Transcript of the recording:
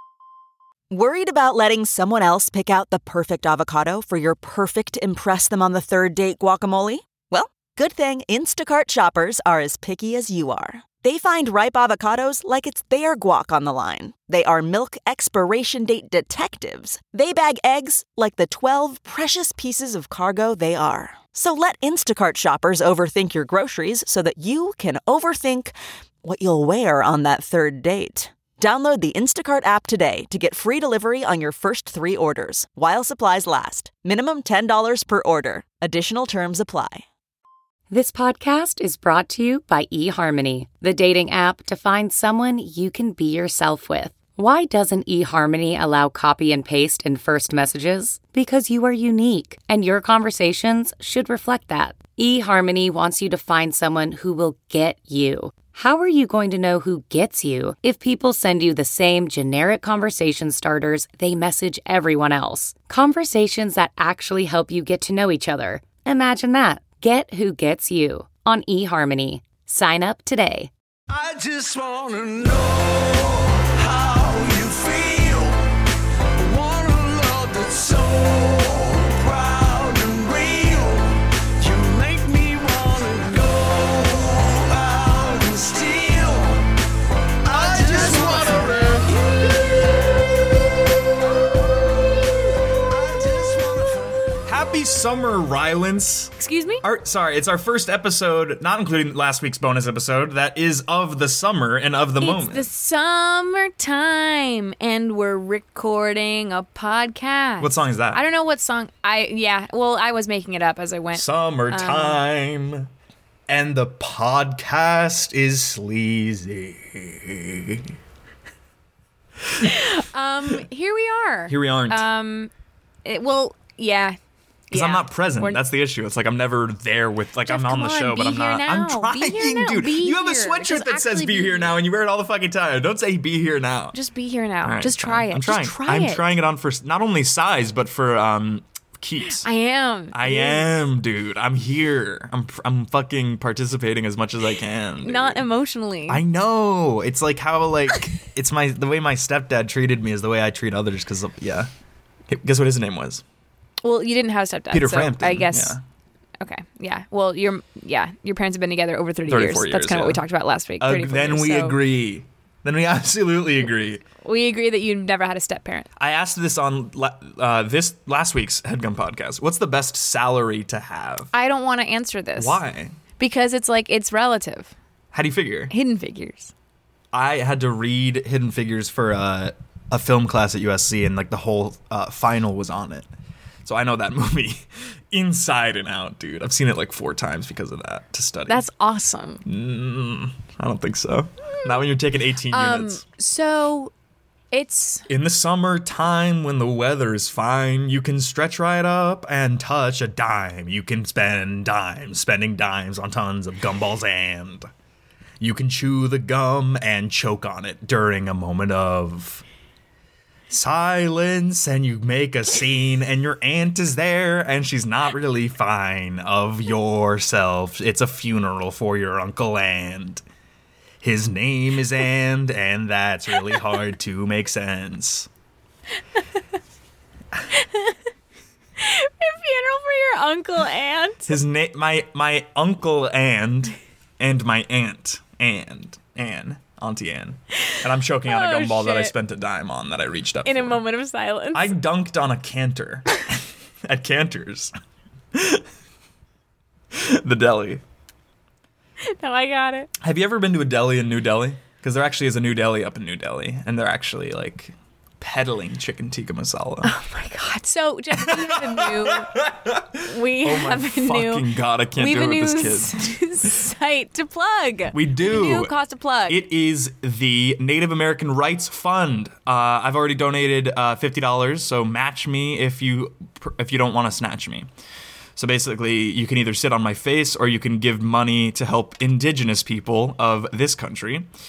Worried about letting someone else pick out the perfect avocado for your perfect Impress Them on the Third Date guacamole? Well, good thing Instacart shoppers are as picky as you are. They find ripe avocados like it's their guac on the line. They are milk expiration date detectives. They bag eggs like the 12 precious pieces of cargo they are. So let Instacart shoppers overthink your groceries so that you can overthink what you'll wear on that third date. Download the Instacart app today to get free delivery on your first three orders while supplies last. Minimum $10 per order. Additional terms apply. This podcast is brought to you by eHarmony, the dating app to find someone you can be yourself with. Why doesn't eHarmony allow copy and paste in first messages? Because you are unique, and your conversations should reflect that. eHarmony wants you to find someone who will get you. How are you going to know who gets you if people send you the same generic conversation starters they message everyone else? Conversations that actually help you get to know each other. Imagine that. Get who gets you on eHarmony. Sign up today. I just wanna know how you feel. I wanna love that's so proud and real. You make me wanna go out and steal. I just wanna love you. I just wanna. Happy summer, Rylance. Excuse me? Our, sorry, it's our first episode, not including last week's bonus episode, that is of the summer and of the moment. It's the summertime, and we're recording a podcast. What song is that? I don't know what song. I yeah. Well, I was making it up as I went. Summertime. Um, and the podcast is sleazy. Here we are. Here we aren't. It- well, yeah. Because I'm Um, yeah. not present. We're- That's the issue. It's like I'm never there with, like, Jeff, I'm on the come on, show, but be I'm here not. now. I'm Be here trying, now. dude. Be you have a here. sweatshirt Just that says actually be be here now, here. and you wear it all the fucking time. Don't say be here now. Just be here now. All right, Just fine. try it. I'm trying. Just try I'm it. trying it on for s- not only size but for um keeps. I am. I am, dude. I'm here. I'm I'm fucking participating as much as I can. dude. Not emotionally. I know. It's like how like it's my the way my stepdad treated me is the way I treat others cuz yeah. Hey, Guess what his name was? well, you didn't have stepdad. Peter so Frampton. I guess. yeah. Okay. Yeah. Well, your yeah, your parents have been together over 30 years. 34 years, That's kind yeah. of what we talked about last week. Uh, 34 then years, we so agree. Then we absolutely agree. We agree that you never had a step parent. I asked this on la- uh, this last week's Headgum podcast. What's the best salary to have? I don't want to answer this. Why? Because it's like it's relative. How do you figure? Hidden Figures. I had to read Hidden Figures for a, a film class at USC, and like the whole uh, final was on it. So I know that movie inside and out, dude. I've seen it like four times because of that to study. That's awesome. I don't think so. Not when you're taking 18 units. So it's In the summertime, when the weather is fine, you can stretch right up and touch a dime. You can spend dimes, spending dimes on tons of gumballs, and you can chew the gum and choke on it during a moment of silence. And you make a scene, and your aunt is there, and she's not really fine of yourself. It's a funeral for your uncle, and. His name is And, and that's really hard to make sense. a funeral for your uncle aunt. His name, my my uncle And, and my aunt and Anne, Auntie Anne, and I'm choking on a Oh, gumball that I shit. spent a dime on that I reached up In a for. moment of silence. I dunked on a canter at Cantor's, the deli. no, I got it. Have you ever been to a deli in New Delhi? Because there actually is a New Delhi up in New Delhi, and they're actually like peddling chicken tikka masala. Oh my god. So Jeff, we have a new we Oh my have a fucking new god, I can't we do have it a with new this kid. s- site to plug. We do. new cost to plug. It is the Native American Rights Fund. Uh, I've already donated uh, fifty dollars, so match me if you if you don't want to snatch me. So basically, you can either sit on my face or you can give money to help indigenous people of this country.